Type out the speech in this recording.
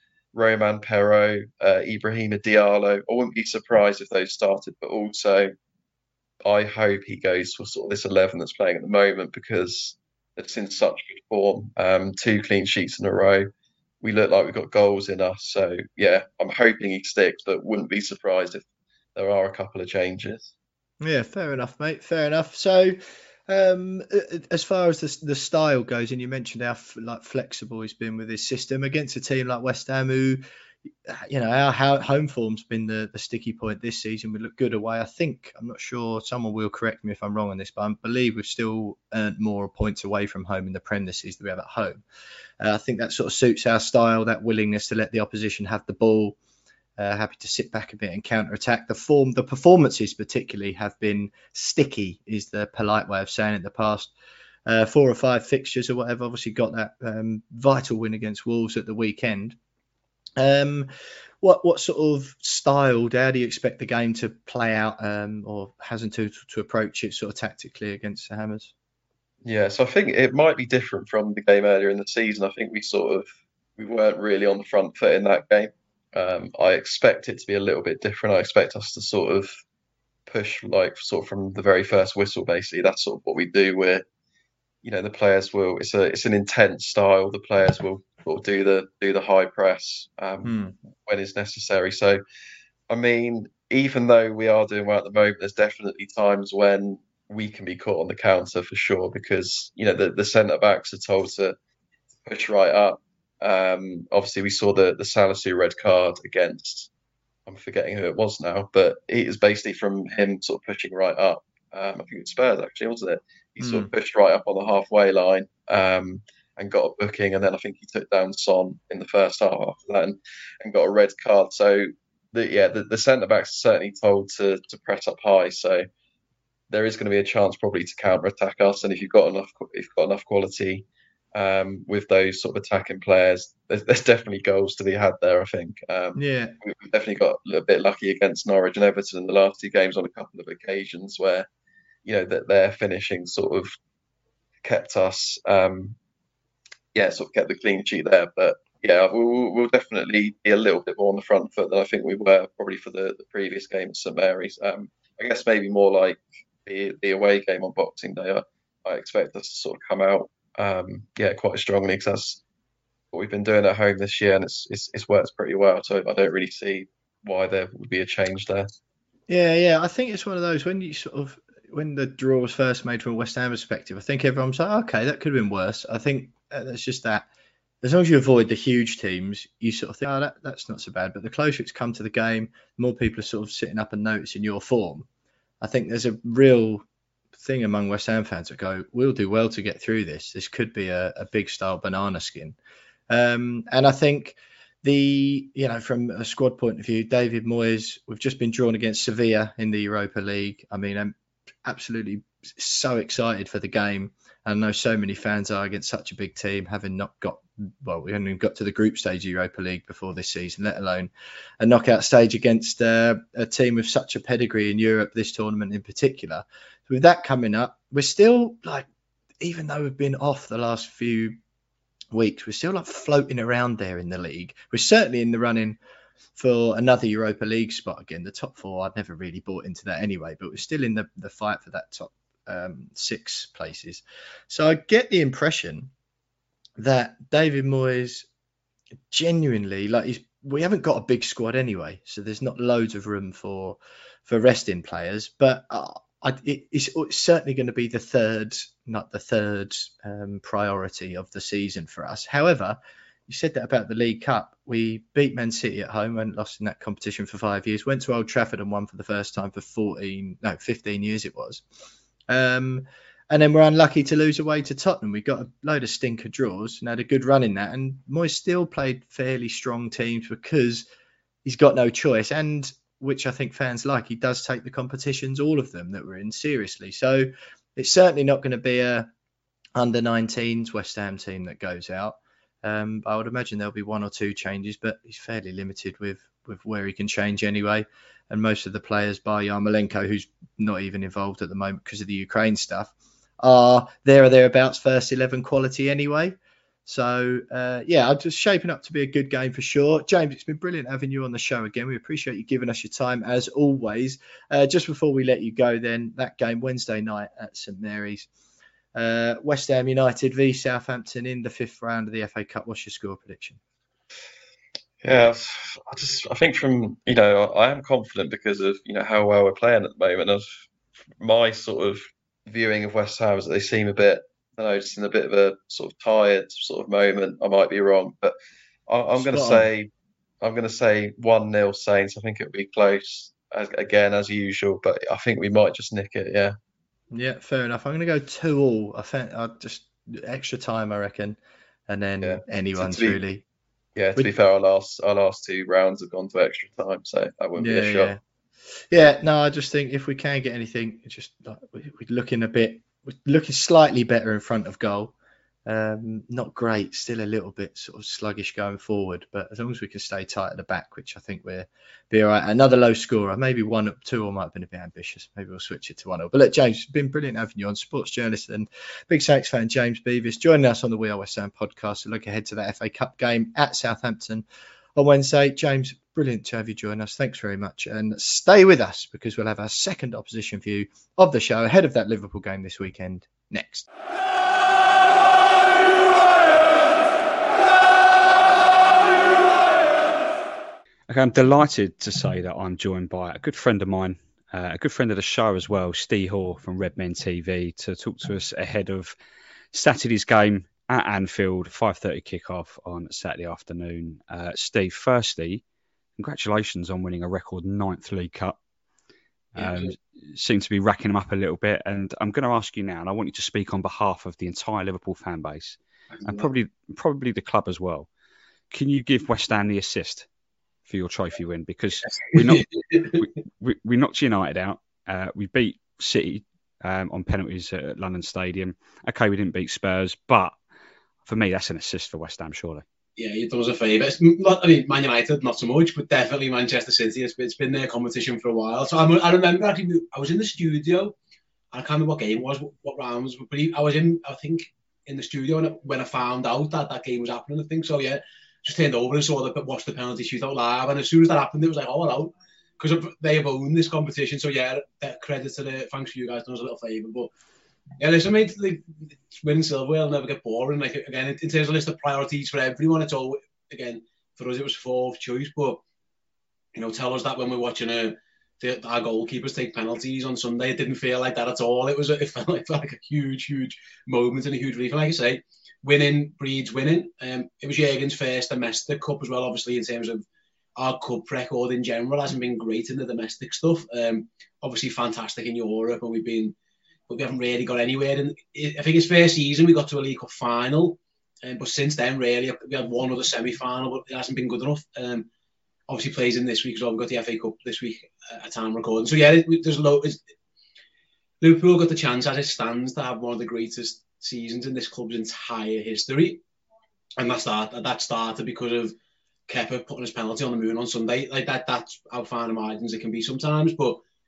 Romain Perraud, uh, Ibrahima Diallo. I wouldn't be surprised if those started, but also I hope he goes for sort of this eleven that's playing at the moment because it's in such good form. Um, two clean sheets in a row. We look like we've got goals in us. So yeah, I'm hoping he sticks, but wouldn't be surprised if there are a couple of changes. Yeah, fair enough, mate. Fair enough. So, um, as far as the, the style goes, and you mentioned how like flexible he's been with his system against a team like West Ham, who you know, our home form's been the, the sticky point this season. We look good away. I think, I'm not sure, someone will correct me if I'm wrong on this, but I believe we've still earned more points away from home in the Prem this season than we have at home. Uh, I think that sort of suits our style, that willingness to let the opposition have the ball, uh, happy to sit back a bit and counter attack. The form, the performances particularly have been sticky, is the polite way of saying it. The past uh, four or five fixtures or whatever, obviously got that um, vital win against Wolves at the weekend um, what what sort of style? How do you expect the game to play out, um, or hasn't to to approach it sort of tactically against the Hammers? Yeah, so I think it might be different from the game earlier in the season. I think we sort of we weren't really on the front foot in that game. Um, I expect it to be a little bit different. I expect us to sort of push like sort of from the very first whistle. Basically, that's sort of what we do. We're you know the players will. It's a it's an intense style. The players will will do the do the high press um, hmm. when it's necessary. So, I mean, even though we are doing well at the moment, there's definitely times when we can be caught on the counter for sure because you know the the centre backs are told to push right up. Um, obviously, we saw the the Salisu red card against. I'm forgetting who it was now, but it is basically from him sort of pushing right up. Um, I think it was Spurs actually, wasn't it? He mm. sort of hmm. pushed right up on the halfway line um, and got a booking, and then I think he took down Son in the first half after that and, and got a red card. So the, yeah, the, the centre backs are certainly told to to press up high. So there is going to be a chance probably to counter attack us, and if you've got enough if you've got enough quality um, with those sort of attacking players, there's, there's, definitely goals to be had there. I think. Um, yeah, we've definitely got a bit lucky against Norwich and Everton in the last two games on a couple of occasions where you know that their finishing sort of kept us, um, yeah, sort of kept the clean sheet there. But yeah, we'll, we'll, definitely be a little bit more on the front foot than I think we were probably for the, the previous game at St Mary's. Um, I guess maybe more like the, the away game on Boxing Day. I, I expect us to sort of come out, um, yeah, quite strongly because that's what we've been doing at home this year, and it's, it's it's worked pretty well. So I don't really see why there would be a change there. Yeah, yeah, I think it's one of those when you sort of when the draw was first made from a West Ham perspective, I think everyone's like, okay, that could have been worse. I think uh, that's just that. As long as you avoid the huge teams, you sort of think, oh, that, that's not so bad. But the closer it's come to the game, the more people are sort of sitting up and noticing your form. I think there's a real thing among West Ham fans that go, we'll do well to get through this. This could be a, a big style banana skin. Um, and I think the, you know, from a squad point of view, David Moyes, we've just been drawn against Sevilla in the Europa League. I mean, I'm absolutely so excited for the game. I know so many fans are against such a big team, having not got well, we haven't got to the group stage of Europa League before this season, let alone a knockout stage against uh, a team with such a pedigree in Europe, this tournament in particular. So with that coming up, we're still like, even though we've been off the last few weeks, we're still like floating around there in the league. We're certainly in the running for another Europa League spot again. The top four, I'd never really bought into that anyway, but we're still in the, the fight for that top um, six places. So I get the impression that David Moyes genuinely like he's we haven't got a big squad anyway, so there's not loads of room for for resting players. But uh, I, it, it's, it's, certainly going to be the third, not the third um, priority of the season for us. However, you said that about the League Cup. We beat Man City at home and lost in that competition for five years. Went to Old Trafford and won for the first time for 14, no, 15 years it was. Um, and then we're unlucky to lose away to Tottenham. We got a load of stinker draws and had a good run in that. And Moyes still played fairly strong teams because he's got no choice. And which I think fans like, he does take the competitions, all of them that we're in, seriously. So it's certainly not going to be a under 19s West Ham team that goes out. Um, I would imagine there'll be one or two changes, but he's fairly limited with with where he can change anyway. And most of the players, by Yarmolenko, who's not even involved at the moment because of the Ukraine stuff, are there or thereabouts first eleven quality anyway. So uh, yeah, I'm just shaping up to be a good game for sure. James, it's been brilliant having you on the show again. We appreciate you giving us your time as always. Uh, just before we let you go, then that game Wednesday night at St Mary's. Uh, West Ham United v Southampton in the fifth round of the FA Cup. What's your score prediction? Yeah, I just I think from you know I am confident because of you know how well we're playing at the moment. Of my sort of viewing of West Ham is that they seem a bit, I know, just in a bit of a sort of tired sort of moment. I might be wrong, but I, am going to say I'm going to say one 0 Saints. I think it'll be close as, again as usual, but I think we might just nick it. Yeah. Yeah, fair enough. I'm going to go two all. I think I just extra time, I reckon, and then yeah. anyone's be, really. Yeah, to be fair, our last our last two rounds have gone to extra time, so that wouldn't yeah, be a shot. Yeah. yeah, no, I just think if we can get anything, just like, we're looking a bit, looking slightly better in front of goal. Um, not great, still a little bit sort of sluggish going forward, but as long as we can stay tight at the back, which I think we're be all right. Another low scorer, maybe one up two, or might have been a bit ambitious. Maybe we'll switch it to one. Or but look, James, it's been brilliant having you on, sports journalist and big Saints fan James Beavis joining us on the We Are West Ham podcast. So look ahead to that FA Cup game at Southampton on Wednesday. James, brilliant to have you join us. Thanks very much. And stay with us because we'll have our second opposition view of the show ahead of that Liverpool game this weekend next. Okay, I'm delighted to say that I'm joined by a good friend of mine, uh, a good friend of the show as well, Ste Hoare from Red Men TV, to talk to us ahead of Saturday's game at Anfield, 5:30 kickoff on Saturday afternoon. Uh, Ste, firstly, congratulations on winning a record ninth League Cup. Um, seem to be racking them up a little bit, and I'm going to ask you now, and I want you to speak on behalf of the entire Liverpool fan base, and probably probably the club as well. Can you give West Ham the assist for your trophy win? Because we knocked, we, we, we, knocked United out. Uh, we beat City um, on penalties at London Stadium. Okay, we didn't beat Spurs, but for me, that's an assist for West Ham, surely. Yeah, you've a favour. It's not, I mean, Man United, not so much, but definitely Manchester City. It's, been their competition for a while. So I, I remember actually, I was in the studio. I can't remember what game it was, what, what rounds, but I was in, I think, in the studio when I found out that that game was happening. I think so. Yeah, just turned over and saw the watched the penalty shootout live, and as soon as that happened, it was like, oh hello, because they have owned this competition. So yeah, credit to the thanks for you guys doing a little favour, but yeah, listen, mate, the winning silver will never get boring. Like again, in terms of list of priorities for everyone, it's all again for us it was fourth choice. But you know, tell us that when we're watching a the, our goalkeepers take penalties on Sunday, it didn't feel like that at all. It was it felt like, felt like a huge, huge moment and a huge relief. And like I say, winning breeds winning. Um, it was Jurgen's first domestic cup as well, obviously in terms of our cup record in general hasn't been great in the domestic stuff. Um, obviously fantastic in Europe, and we've been but we haven't really got anywhere. And I think his first season we got to a League Cup final, um, but since then really we had one other semi-final, but it hasn't been good enough. Um, obviously plays in this week well. We've got the FA Cup this week at time recording. So yeah, there's low. Liverpool got the chance as it stands to have one of the greatest seasons in this club's entire history, and that started that started because of Kepa putting his penalty on the moon on Sunday. Like that, that's how fine the margins it can be sometimes, but